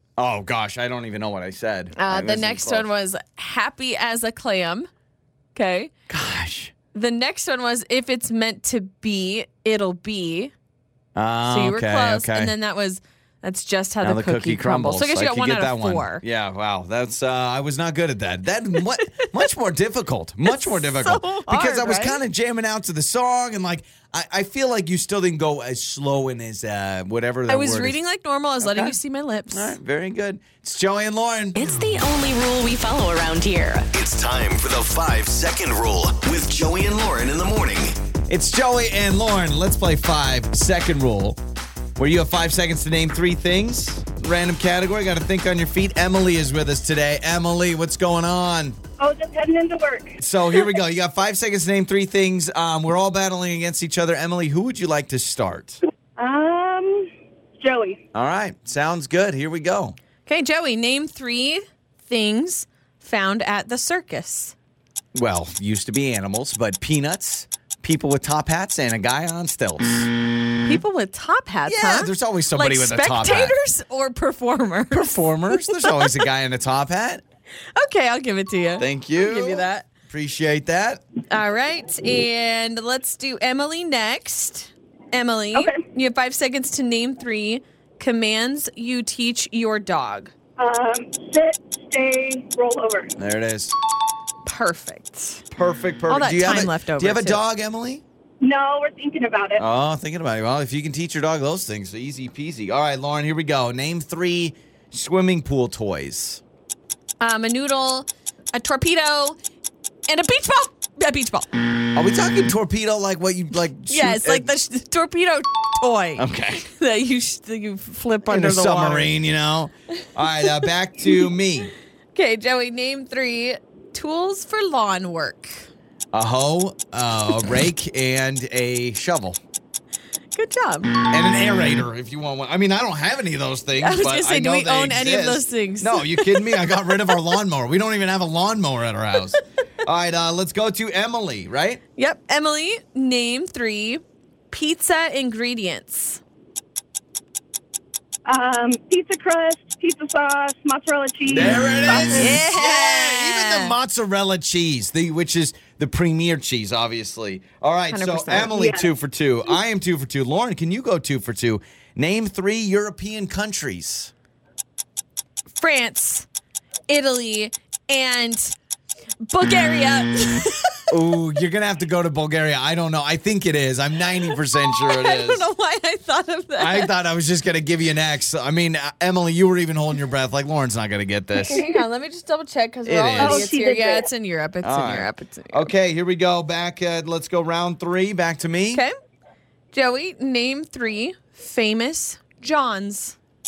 Oh gosh, I don't even know what I said. Uh, the next one was happy as a clam. Okay. gosh. The next one was if it's meant to be, it'll be. So you were close. And then that was that's just how now the, cookie, crumbles. So I guess you got could one get out that of four. Yeah. Wow. That's. Uh, I was not good at that. That what much more difficult. Much more difficult so because hard, I was right? kind of jamming out to the song and like I, I feel like you still didn't go as slow and as uh, whatever. That I was word is. reading like normal. I was letting Okay. you see my lips. All right. Very good. It's Joey and Lauren. It's the only rule we follow around here. It's time for the five second rule with Joey and Lauren in the morning. It's Joey and Lauren. Let's play five second rule, where you have five seconds to name three things. Random category. Got to think on your feet. Emily is with us today. Emily, what's going on? Oh, just heading into work. So here we go. You got five seconds to name three things. Um, we're all battling against each other. Emily, who would you like to start? Um, Joey. All right. Sounds good. Here we go. Okay, Joey, name three things found at the circus. Well, used to be animals, but peanuts, people with top hats, and a guy on stilts. People with top hats, Mm-hmm. Yeah, huh? there's always somebody Like with a top hat. Spectators or performers? Performers. There's always a guy in a top hat. okay, I'll give it to you. Thank you. I'll give you that. Appreciate that. All right, and let's do Emily next. Emily, you have five seconds to name three commands you teach your dog. Um, sit, stay, roll over. There it is. Perfect. Perfect. Perfect. All that do you have time a, left Do over, you have a too. dog, Emily? No, we're thinking about it. Oh, thinking about it. Well, if you can teach your dog those things, easy peasy. All right, Lauren, here we go. Name three swimming pool toys. Um, a noodle, a torpedo, and a beach ball. A beach ball. Are we talking torpedo like what you like? Mm, shoot Yes, at- like the sh- torpedo toy Okay. that you sh- that you flip In under a the submarine, you know? All right, uh, back to me. water. Okay, Joey, name three tools for lawn work. A hoe, uh, a rake, and a shovel. Good job. And an aerator, if you want one. I mean, I don't have any of those things. Mm. I was but gonna say, do know we they own any of exist. those things? No, you kidding me? I got rid of our lawnmower. We don't even have a lawnmower at our house. All right, uh, let's go to Emily, right? Yep, Emily, name three pizza ingredients. Um, pizza crust, pizza sauce, mozzarella cheese. There it is. Yeah. even the mozzarella cheese, the which is the premier cheese, obviously. All right, so 100%. Emily Yeah. two for two. I am two for two. Lauren, can you go two for two? Name three European countries. France, Italy, and Bulgaria. Ooh, you're gonna have to go to Bulgaria. I don't know. I think it is. I'm 90 percent sure it is. I don't know why I thought of that. I thought I was just gonna give you an X. I mean, uh, Emily, you were even holding your breath. Like Lauren's not gonna get this. Hang on, let me just double check because It we're all is. idiots Oh, she here. did Yeah, it. it's in Europe. It's All in right. Europe. It's in Europe. Okay, here we go. Back. Uh, let's go round three. Back to me. Okay. Joey, name three famous Johns.